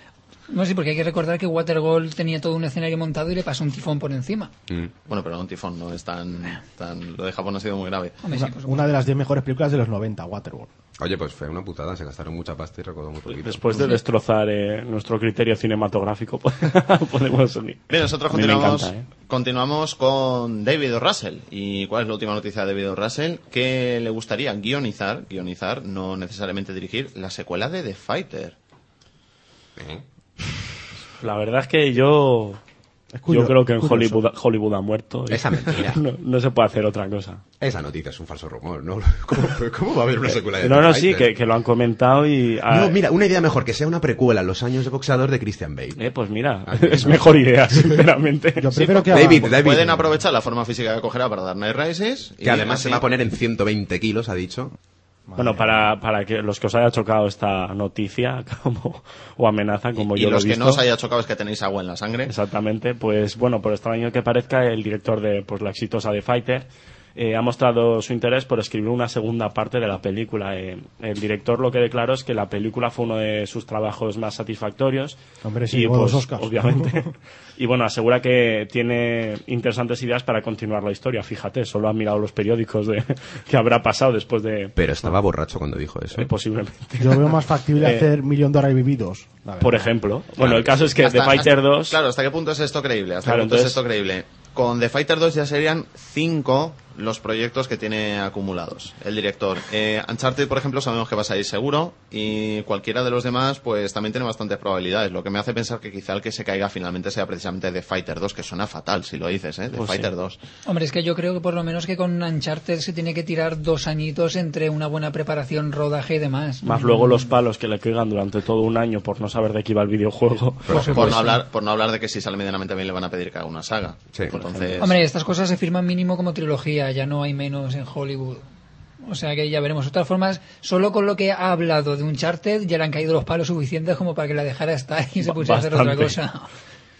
No sé, porque hay que recordar que Watergol tenía todo un escenario montado y le pasó un tifón por encima. Mm. bueno, pero un tifón no es tan, tan... Lo de Japón ha sido muy grave. Hombre, sí, Una, por supuesto. una de las 10 mejores películas de los 90, Waterworld. Oye, pues fue una putada, se gastaron mucha pasta y recordó muy poquito. Después de destrozar eh, nuestro criterio cinematográfico, podemos unir. Bien, nosotros A mí me continuamos, encanta, ¿eh? continuamos con David O. Russell. ¿Y cuál es la última noticia de David O. Russell? Que le gustaría guionizar, guionizar, no necesariamente dirigir, la secuela de The Fighter. ¿Eh? ¿eh? La verdad es que yo. Es curioso, yo creo que en curioso. Hollywood, Hollywood ha muerto. y Esa mentira. No, no se puede hacer otra cosa. Esa noticia es un falso rumor, ¿no? ¿Cómo, cómo va a haber una secuela Eh, de No, no, Fighter? sí, que, que lo han comentado y. ah, No, mira, una idea mejor, que sea una precuela, Los años de boxeador de Christian Bale. eh, pues mira, Ah, sí, es no. mejor idea, sinceramente. Yo prefiero que David, hagan- David. Pueden aprovechar la forma física que cogerá para dar Night Rises. y Que además así- se va a poner en 120 kilos, ha dicho. Bueno, para, para que los que os haya chocado esta noticia como, o amenaza, como y yo lo he los que no visto, os haya chocado es que tenéis agua en la sangre. Exactamente, pues bueno, por extraño que parezca, el director de pues, la exitosa de Fighter eh, ha mostrado su interés por escribir una segunda parte de la película. Eh, el director lo que declaró es que la película fue uno de sus trabajos más satisfactorios. pues, Hombre, sí, ganó los Oscars. Obviamente. y bueno, asegura que tiene interesantes ideas para continuar la historia. Fíjate, solo han mirado los periódicos de que habrá pasado después de. Pero estaba borracho cuando dijo eso. eh, posiblemente. Yo veo más factible Eh, hacer Millón de Horas Vividos. la verdad. Por ejemplo. Bueno, el caso es que The Hasta- Fighter hasta- 2. Claro, ¿hasta qué punto es esto creíble? ¿Hasta Claro, qué punto entonces- es esto creíble? Con The Fighter 2 ya serían cinco los proyectos que tiene acumulados el director. Eh, Uncharted, por ejemplo, sabemos que va a salir seguro y cualquiera de los demás, pues también tiene bastantes probabilidades. Lo que me hace pensar que quizá el que se caiga finalmente sea precisamente The Fighter 2, que suena fatal si lo dices, ¿eh? The Pues sí. Fighter 2. Hombre, es que yo creo que por lo menos que con Uncharted se tiene que tirar dos añitos entre una buena preparación, rodaje y demás. Más luego los palos que le caigan durante todo un año por no saber de qué iba el videojuego. Por, no hablar, por no hablar de que si sale medianamente bien le van a pedir cada una saga. Sí. Entonces, Hombre, estas cosas se firman mínimo como trilogía, ya no hay menos en Hollywood. O sea que ya veremos. De todas formas, solo con lo que ha hablado de Uncharted ya le han caído los palos suficientes como para que la dejara estar y se Ba- pusiera a hacer otra bastante. cosa.